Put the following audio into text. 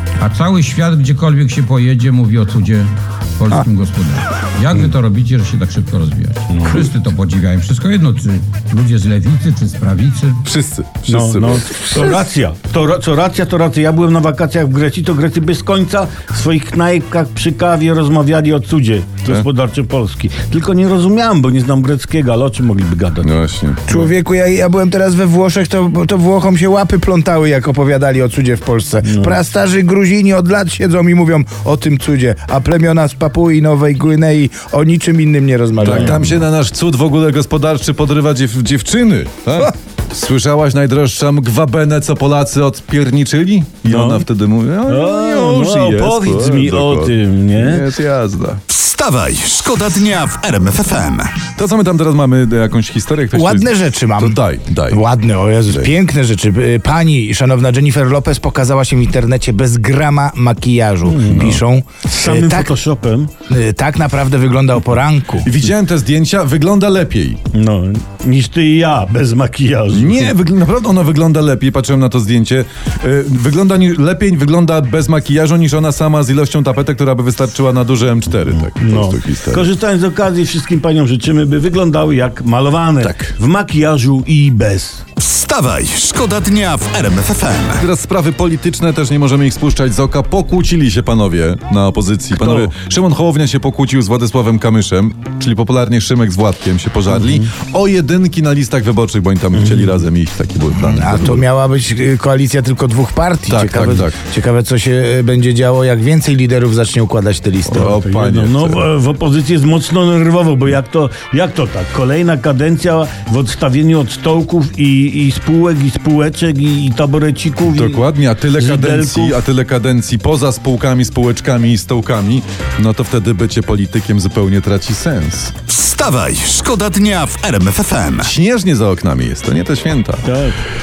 A cały świat, gdziekolwiek się pojedzie, mówi o cudzie polskim gospodarstw. Jak wy to robicie, że się tak szybko rozwijacie? Wszyscy to podziwiają. Wszystko jedno, czy ludzie z lewicy, czy z prawicy. Wszyscy, No, wszyscy. no, to racja. To, ra- co racja, to racja. Ja byłem na wakacjach w Grecji, to Grecy bez końca w swoich knajpkach przy kawie rozmawiali o cudzie gospodarczym Tak. Polski. Tylko nie rozumiałem, bo nie znam greckiego, ale o czym mogliby gadać? No właśnie. Człowieku, ja, ja byłem teraz we Włoszech, to, to Włochom się łapy plątały, jak opowiadali o cudzie w Polsce. Prastarzy Gruzini od lat siedzą i mówią o tym cudzie, a plemiona z Papui Nowej Gwinei o niczym innym nie rozmawiają. Tak, tam się na nasz cud w ogóle gospodarczy podrywa dziew- dziewczyny. Tak? Słyszałaś najdroższa mgwabenę, co Polacy odpierniczyli? I No. ona wtedy mówi, a, O, już no, jest, powiedz powiem mi o dokładnie. tym, nie? Jest jazda. Wstawaj, szkoda dnia w RMFFM. To co my tam teraz mamy, e, jakąś historię? Ktoś Ładne tu- rzeczy mam. To daj, daj. Ładne, o Jezus, piękne rzeczy. Y, Pani, szanowna Jennifer Lopez, pokazała się w internecie bez grama makijażu. Piszą. E, Z samym Y, tak, Photoshopem. y, tak naprawdę wygląda o poranku. I Widziałem te zdjęcia, wygląda lepiej. No, niż ty i ja, bez makijażu. Nie, wygl- naprawdę ona wygląda lepiej, patrzyłem na to zdjęcie. E, Wygląda ni- lepiej, wygląda bez makijażu niż ona sama z ilością tapetek, która by wystarczyła na duże M4. Tak, no. No. po prostu historia. Korzystając z okazji, wszystkim paniom życzymy, by wyglądały jak malowane. Tak. W makijażu i bez. Wstawaj, szkoda dnia w RMFFM. Teraz sprawy polityczne też nie możemy ich spuszczać z oka. Pokłócili się panowie na opozycji. Panowie, Szymon Hołownia się pokłócił z Władysławem Kamyszem, czyli popularnie Szymek z Władkiem się pożarli o jedynki na listach wyborczych, bo oni tam chcieli razem iść, taki był plan. A to miała być y, koalicja tylko dwóch partii. Tak, ciekawe, tak, ciekawe, co się y, będzie działo, jak więcej liderów zacznie układać te listy. O panie, No, chcę. w, w opozycji jest mocno nerwowo, bo jak to, jak to tak? Kolejna kadencja w odstawieniu od stołków i, i spółek, i spółeczek, i, i taborecików. Dokładnie, a tyle Żydelków. kadencji, a tyle kadencji poza spółkami, spółeczkami i stołkami, no to wtedy bycie politykiem zupełnie traci sens. Wstawaj, szkoda dnia w RMFFM. Śnieżnie za oknami jest, to nie te święta. I, tak.